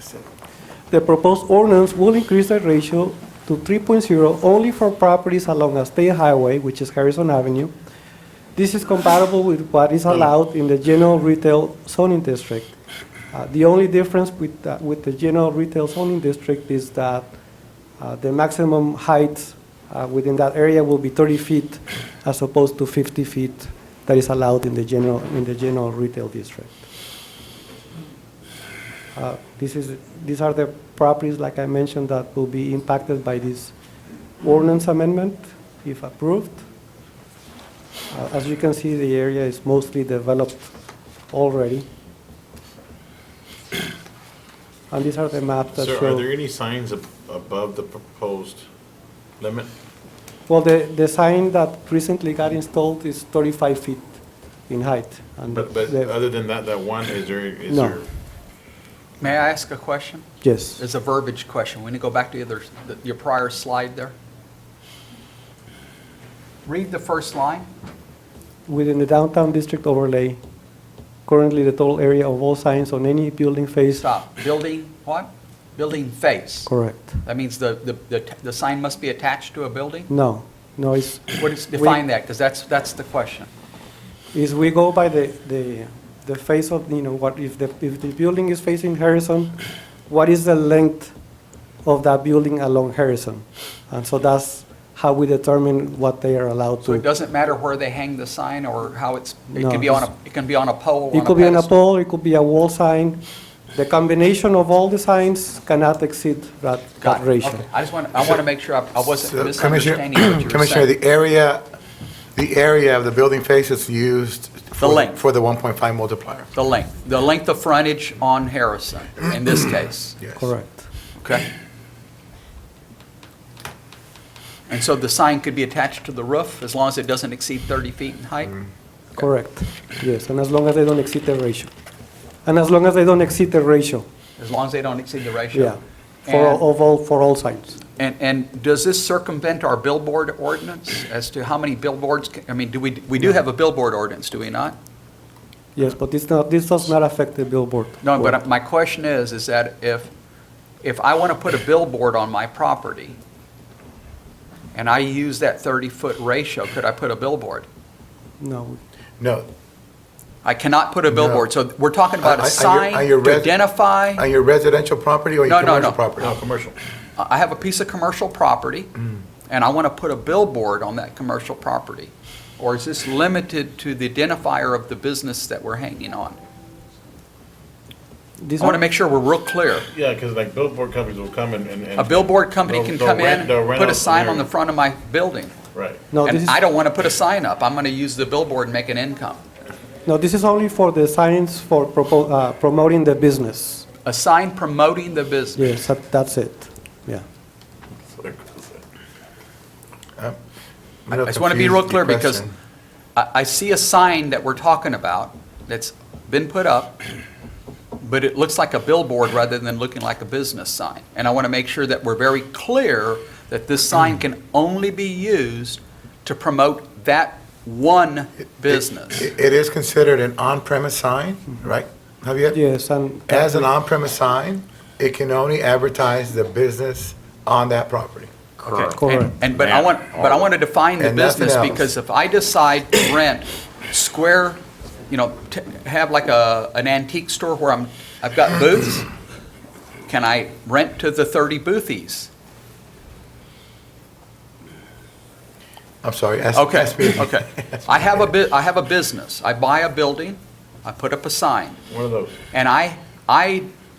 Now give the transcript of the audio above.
The proposed ordinance will increase the ratio to 3.0 only for properties along a state highway, which is Harrison Avenue. This is compatible with what is allowed in the general retail zoning district. Uh, The only difference with, uh, with the general retail zoning district is that uh, the maximum height uh, within that area will be 30 feet as opposed to 50 feet that is allowed in the general, in the general retail district. Uh, This is, these are the properties, like I mentioned, that will be impacted by this ordinance amendment if approved. Uh, As you can see, the area is mostly developed already. And these are the maps that Sir, show. are there any signs ab- above the proposed limit? Well, the, the sign that recently got installed is 35 feet in height. and But, but the- uh, other than that, that one, is there, is No. there? May I ask a question? Yes, It's a verbiage question. We need to go back to the other, the- your prior slide there. Read the first line. within the downtown district overlay, currently the total area of all signs on any building face. Stop. Building, what? Building face. Correct. That means the, the, the t- the sign must be attached to a building? No, no, it's, What is, define that, because that's, that's the question. is we go by the, the, the face of, you know, what, if the, if the building is facing Harrison, what is the length of that building along Harrison? And so that's how we determine what they are allowed to. So it doesn't matter where they hang the sign or how it's, it No, can be on a, it's- it can be on a pole, on a It could be an pedestal. pole, it could be a wall sign. The combination of all the signs cannot exceed that, Got that it. ratio. Okay. I just want, I want to make sure I I wasn't So, Commissioner- misunderstanding what you were Commissioner, saying. the area, the area of the building face is used for- length. for the 1.5 multiplier. The length, the length of frontage on Harrison, in this case. Yes. Correct. Okay. And so the sign could be attached to the roof as long as it doesn't exceed 30 feet in height? Correct. Yes, and as long as they don't exceed the ratio. And as long as they don't exceed the ratio, As long as they don't exceed the yeah, ratio? for And- all, of all, for all signs. And, and does this circumvent our billboard ordinance as to how many billboards, ca- I mean, do we, we do have a billboard ordinance, do we not? Yes, but it's not, this does not affect the billboard. No, but uh, my question is, is that if, if I want to put a billboard on my property and I use that 30-foot ratio, could I put a billboard? No, No, I cannot put a billboard, so we're talking about On- on a your- sign on your to res- identify, on your residential property or No, your no, commercial no. property? No, commercial. I have a piece of commercial property, and I want to put a billboard on that commercial property. Or is this limited to the identifier of the business that we're hanging on? these I want to are, make sure we're real clear. Yeah, because like billboard companies will come and, and. and- A billboard company They'll- can they'll come rent- in, they'll rent put a out sign their- on the front of my building, Right. no, this and is, I don't want to put a sign up. I'm going to use the billboard and make an income. no, this is only for the signs for propo- uh, promoting the business. A sign promoting the business. Yes, that- that's it, yeah. I'm a I little just want to be real confused clear with the because question. I, I see a sign that we're talking about that's been put up, but it looks like a billboard rather than looking like a business sign. And I want to make sure that we're very clear that this sign can only be used to promote that one business. It it is considered an on-premise sign, right, Javier? Yes, and. As an on-premise sign, it can only advertise the business on that property. Correct. Correct. And- And, but I want, but I want to define the And nothing business, else. because if I decide to rent square, you know, t- have like a, an antique store where I'm, I've got booths, can I rent to the 30 boothies? I'm sorry. ask- Okay, ask me- okay. I have a bit, I have a business, I buy a building, I put up a sign, One of those. and I, I